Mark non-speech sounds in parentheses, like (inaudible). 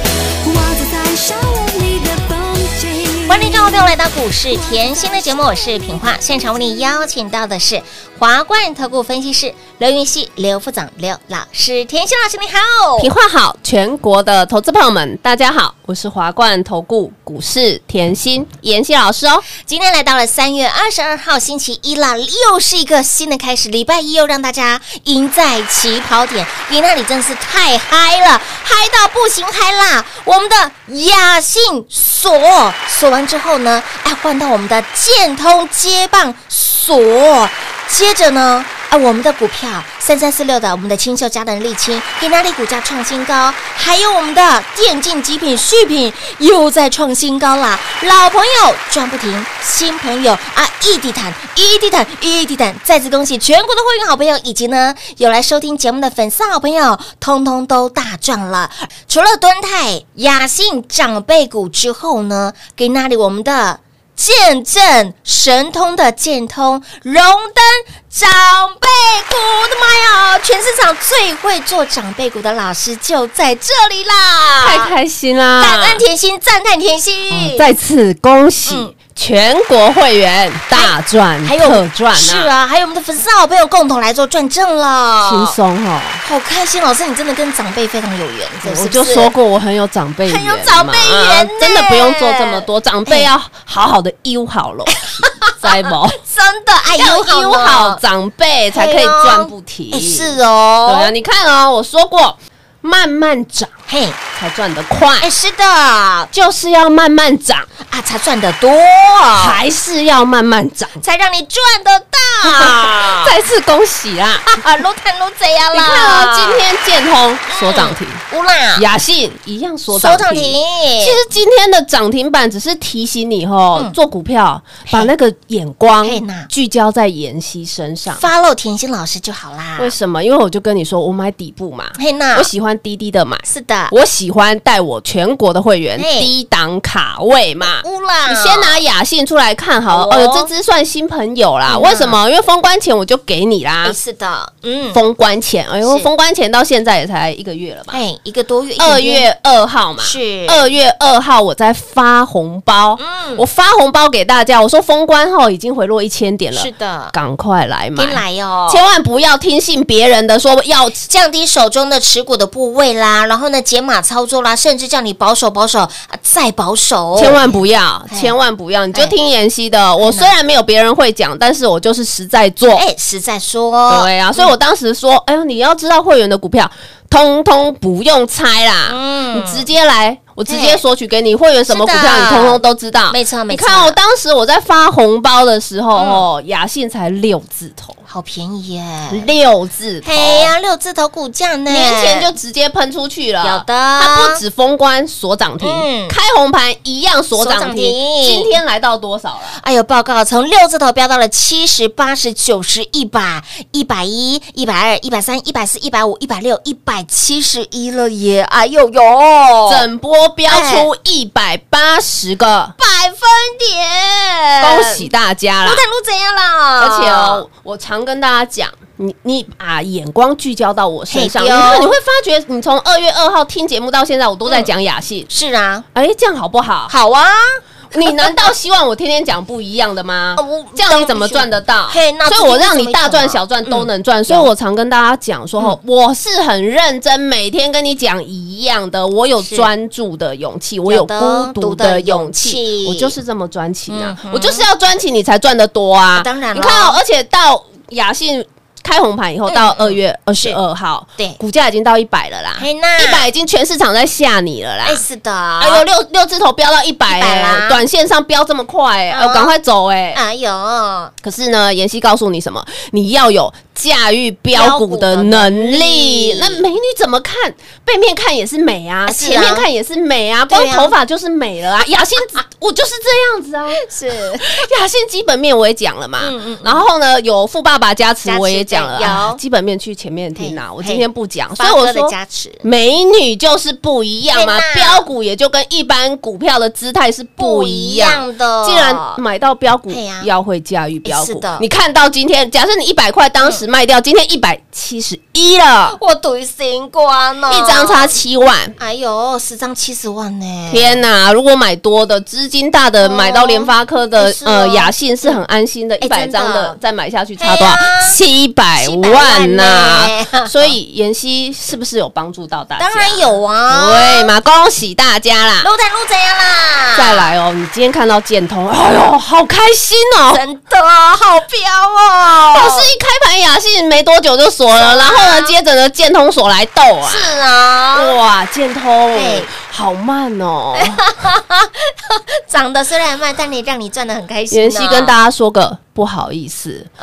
我走在校园里的风景。欢迎各位朋友来到股市甜心的节目，我是品化。现场为你邀请到的是华冠投顾分析师刘云熙、刘副总、刘老师。甜心老师你好，平话好，全国的投资朋友们，大家好，我是华冠投顾股市甜心妍希老师哦。今天来到了三月二十二号星期一啦，又是一个新的开始。礼拜一又让大家赢在起跑点，比那里真是太嗨了，嗨到不行，嗨啦！我们的雅信锁锁完之后呢，哎，换到我们的建通接棒锁，接着呢。啊，我们的股票三三四六的，我们的清秀家人沥青，给那里股价创新高，还有我们的电竞极品续品又在创新高啦！老朋友赚不停，新朋友啊一地毯一地毯一地毯，再次恭喜全国的会员好朋友，以及呢有来收听节目的粉丝好朋友，通通都大赚了。除了敦泰、雅信长辈股之后呢，给那里我们的见证神通的建通荣登长辈股，我的妈呀！全市场最会做长辈股的老师就在这里啦！太开心啦！嗯感恩甜心，赞叹甜心，再次恭喜嗯全国会员大赚还有特赚是啊，啊，还有我们的粉丝好朋友共同来做转正了，轻，松哦。好开心！老师，你真的跟长辈非常有缘，真的是嗯我就不是说过我很有长辈缘嘛，很有长辈缘呢真的不用做这么多，长辈要好好的悠好了，在不？真的哎，要友悠呢好长辈才可以赚不哎停。是对啊，哦，你看哦，我说过慢慢涨嘿，才赚得快，哎，是的啊，就是要慢慢涨，才赚得多，还是要慢慢涨。才让你赚得 (laughs) 到。再次恭喜啦！ (laughs) 啊，撸碳撸贼呀啦！你看哦，今天建通所涨停，乌啦，雅信一样所手嗯涨涨停，停。其实今天的涨停板只是提醒你哦嗯，做股票把那个眼光嘿呐聚焦在妍希身上。 follow 甜心老师就好啦。为什么？因为我就跟你说，我买底部嘛，嘿娜我，喜欢低低的买，是的，我喜欢带我全国的会员嘿低档卡位嘛。乌啦，你先拿雅信出来看好，好哦哦，这只算新朋友啦。嗯为什么？因为封关前我就给你啦哎，。是的，嗯，封关前，哎呦，是封关前到现在也才一个月了嘛，哎，一个多月，二一个月二号嘛，是二月二号我在发红包，嗯我发红包给大家，我说封关后已经回落一千点了，是的，赶快来买，跟来哦，千万不要听信别人的说要降低手中的持股的部位啦，然后呢解码操作啦，甚至叫你保守保守，啊再保守，千万不要，哎千万不要，你就哎听妍希的。我虽然没有别人会讲，但是我就是实在做。哎，实在说，对啊，所以我当时说，哎呦，你要知道会员的股票，通通不用猜啦，嗯你直接来，我直接哎索取给你会员什么股票，是的你通通都知道。没错没你错看哦，当时我在发红包的时候，哦，雅信才六字头，好便宜耶，六字头，嘿呀，六字头股价呢，年前就直接喷出去了。有的它不止封关锁涨停，嗯开红盘一样锁锁涨涨停停。今天来到多少了？哎呦，报告从六字头飙到了七十八、十九、十、一百、一百一、一百二、一百三、一百四、一百五、一百六、一百七十一了耶！哎呦呦，整波飙哎出一百八十个，百分点，恭喜！大家啦路！探路怎样啦？而且哦，，我常跟大家讲，你你把眼光聚焦到我身上，嘿你对哦看你会发觉，你从二月二号听节目到现在，我都在讲雅信。是啊，哎，这样好不好？好啊，你难道希望我天天讲不一样的吗 (laughs) 哦我？这样你怎么赚得到？嘿那所以我让你大赚小赚自己怎么嗯都能赚，所以我常跟大家讲说，吼我是很认真，每天跟你讲一样的，我有是专注的勇气，我嗯有有的孤独的勇独的勇气气，我就是这么专情啊嗯，哼我就是要专情，你才赚得多啊啊。当然咯你看哦，而且到雅信。开红盘以后到二月二十二号，嗯对股价已经到一百了啦，嘿呐一百已经全市场在吓你了啦哎，，是的，哎哎呦，，六六字头飙到一百、 100啦欸，短线上飙这么快、欸，哎、嗯我赶快走哎、哎呦，可是呢，妍希告诉你什么？你要有驾驭标股的能力。标股的能力那美女怎么看？背面看也是美啊，啊是啊前面看也是美啊，对啊光头发就是美 (laughs) 了啊。雅欣，我就是这样子啊。 (laughs) 是雅欣基本面我也讲了嘛，嗯嗯嗯然后呢，有富爸爸加持我也讲了加持对啊有基本面去前面听啊，嘿我今天不讲，所以发我哥的说加持，美女就是不一样嘛对啦，标股也就跟一般股票的姿态是不一样。的哎既然买到标股对哦呀，要会驾驭标哎是股的。你看到今天，假设你一百块当时卖掉，今天一百七十一了，我赌星光呢，一张差，七万。哎呦，十张七十万呢，天呐！如果买多的资金大的，哦买到联发科哎的是哦呃雅信是很安心的，哎一百张真的的再买下去差多少哎呀？七百700万呐万呢！所以妍希是不是有帮助到大家？当然有啊，对嘛，恭喜大家啦！撸蛋撸怎样啊啦？再，来哦，你今天看到建通，哎呦，好开心哦！真的好飘哦，老师一开盘雅信没多久就锁了，然后呢，接着呢建通锁来斗啊，是啊，哇，建通嘿好慢 (laughs) 哦。长得虽然慢，但你让你赚的很开心啊。妍希跟大家说个不好意思，